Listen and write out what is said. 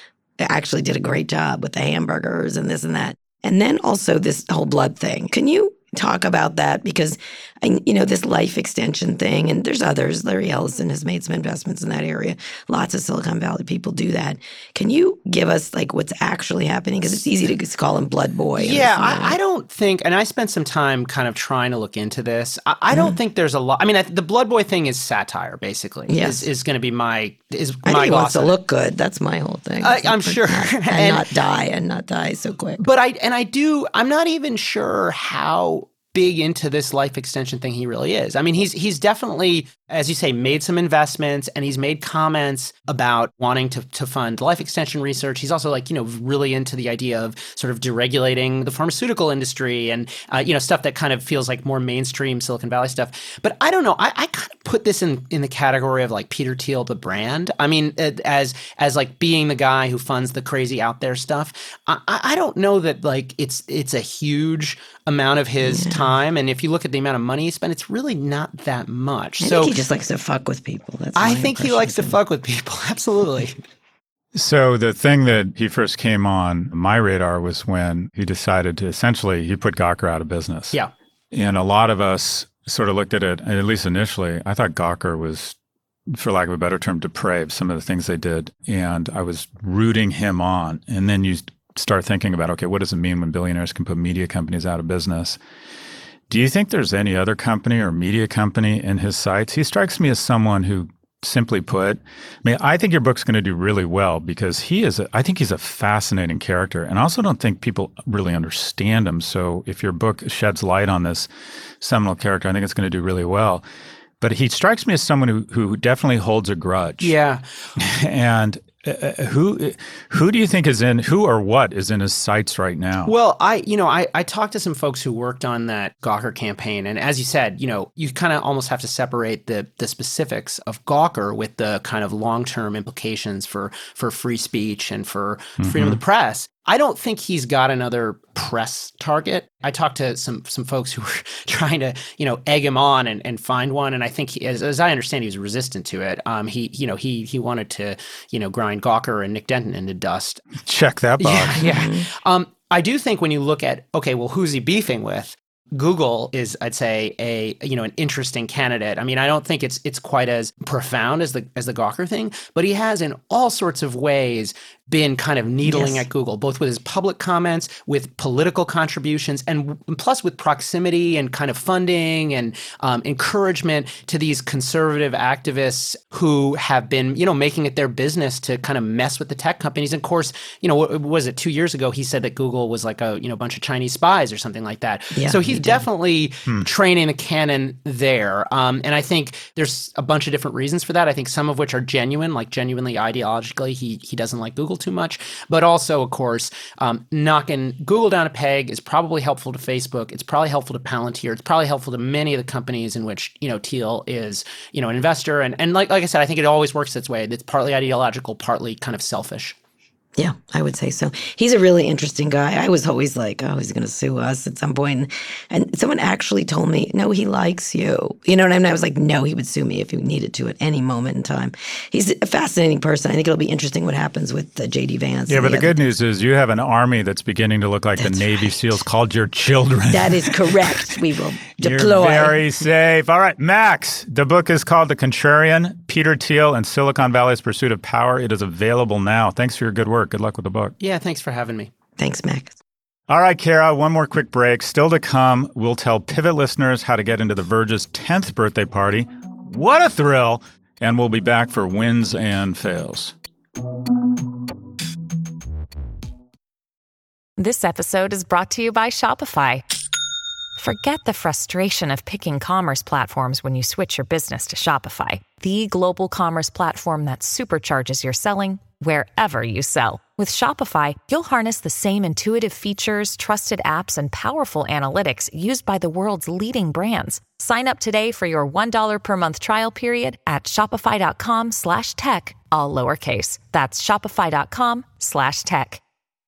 actually did a great job with the hamburgers and this and that. And then also this whole blood thing. Can you talk about that because I, you know this life extension thing and there's others larry ellison has made some investments in that area. Lots of silicon valley people do that. Can you give us like what's actually happening? Because it's easy to just call him blood boy yeah I, I, don't think and i spent some time kind of trying to look into this. I, I don't mm. think there's a lot i mean I, the blood boy thing is satire basically yes. is, is going to be my is I my think wants to look good. That's my whole thing. I, am sure. not, and, and not die and not die so quick. But i and i do i'm not even sure how big into this life extension thing he really is. I mean, he's he's definitely, as you say, made some investments and he's made comments about wanting to, to fund life extension research. He's also like, you know, really into the idea of sort of deregulating the pharmaceutical industry and uh, you know, stuff that kind of feels like more mainstream Silicon Valley stuff. But I don't know. I, I kind of put this in in the category of like Peter Thiel, the brand. I mean, as as like being the guy who funds the crazy out there stuff. I, I don't know that like it's it's a huge amount of his yeah. time. And if you look at the amount of money he spent, it's really not that much. I so he just likes to fuck with people. That's I think he likes to fuck with people. Absolutely. So the thing that he first came on my radar was when he decided to essentially he put Gawker out of business. Yeah. And a lot of us sort of looked at it, at least initially, I thought Gawker was, for lack of a better term, depraved, some of the things they did. And I was rooting him on. And then you start thinking about, okay, what does it mean when billionaires can put media companies out of business? Do you think there's any other company or media company in his sights? He strikes me as someone who, simply put, I mean, I think your book's going to do really well because he is, a, I think he's a fascinating character. And I also don't think people really understand him. So if your book sheds light on this seminal character, I think it's going to do really well but he strikes me as someone who, who definitely holds a grudge. Yeah. and uh, uh, who who do you think is in who or what is in his sights right now? Well, I you know I I talked to some folks who worked on that Gawker campaign, and as you said, you know you kind of almost have to separate the the specifics of Gawker with the kind of long term implications for for free speech and for mm-hmm. freedom of the press. I don't think he's got another press target. I talked to some some folks who were trying to, you know, egg him on and, and find one. And I think, he, as, as I understand, he was resistant to it. Um, he, you know, he he wanted to, you know, grind Gawker and Nick Denton into dust. Check that box. Yeah, yeah. Mm-hmm. Um, I do think when you look at, okay, well, who's he beefing with? Google is, I'd say, a you know an interesting candidate. I mean, I don't think it's it's quite as profound as the as the Gawker thing, but he has in all sorts of ways been kind of needling yes. at Google, both with his public comments, with political contributions, and plus with proximity and kind of funding and um, encouragement to these conservative activists who have been, you know, making it their business to kind of mess with the tech companies. And of course, you know, what was it two years ago? He said that Google was like a you know bunch of Chinese spies or something like that. Yeah, so he's he definitely hmm. training a cannon there. Um, and I think there's a bunch of different reasons for that. I think some of which are genuine, like genuinely ideologically, he he doesn't like Google too much. But also, of course, um, knocking Google down a peg is probably helpful to Facebook. It's probably helpful to Palantir. It's probably helpful to many of the companies in which you know Thiel is you know an investor. And and like like I said, I think it always works its way. It's partly ideological, partly kind of selfish. Yeah, I would say so. He's a really interesting guy. I was always like, oh, he's going to sue us at some point. And someone actually told me, no, he likes you. You know what I mean? I was like, no, he would sue me if he needed to at any moment in time. He's a fascinating person. I think it'll be interesting what happens with uh, JD Vance. Yeah, but the, the good news is you have an army that's beginning to look like that's the Navy right. SEALs called your children. That is correct. We will deploy. You're very safe. All right, Max. The book is called The Contrarian Peter Thiel and Silicon Valley's Pursuit of Power. It is available now. Thanks for your good work. Good luck with the book. Yeah, thanks for having me. Thanks, Max. All right, Kara, one more quick break. Still to come, we'll tell Pivot listeners how to get into The Verge's 10th birthday party. What a thrill! And we'll be back for wins and fails. This episode is brought to you by Shopify. Forget the frustration of picking commerce platforms when you switch your business to Shopify, the global commerce platform that supercharges your selling wherever you sell. With Shopify, you'll harness the same intuitive features, trusted apps, and powerful analytics used by the world's leading brands. Sign up today for your $1 per month trial period at shopify.com slash tech, all lowercase. That's shopify.com slash tech.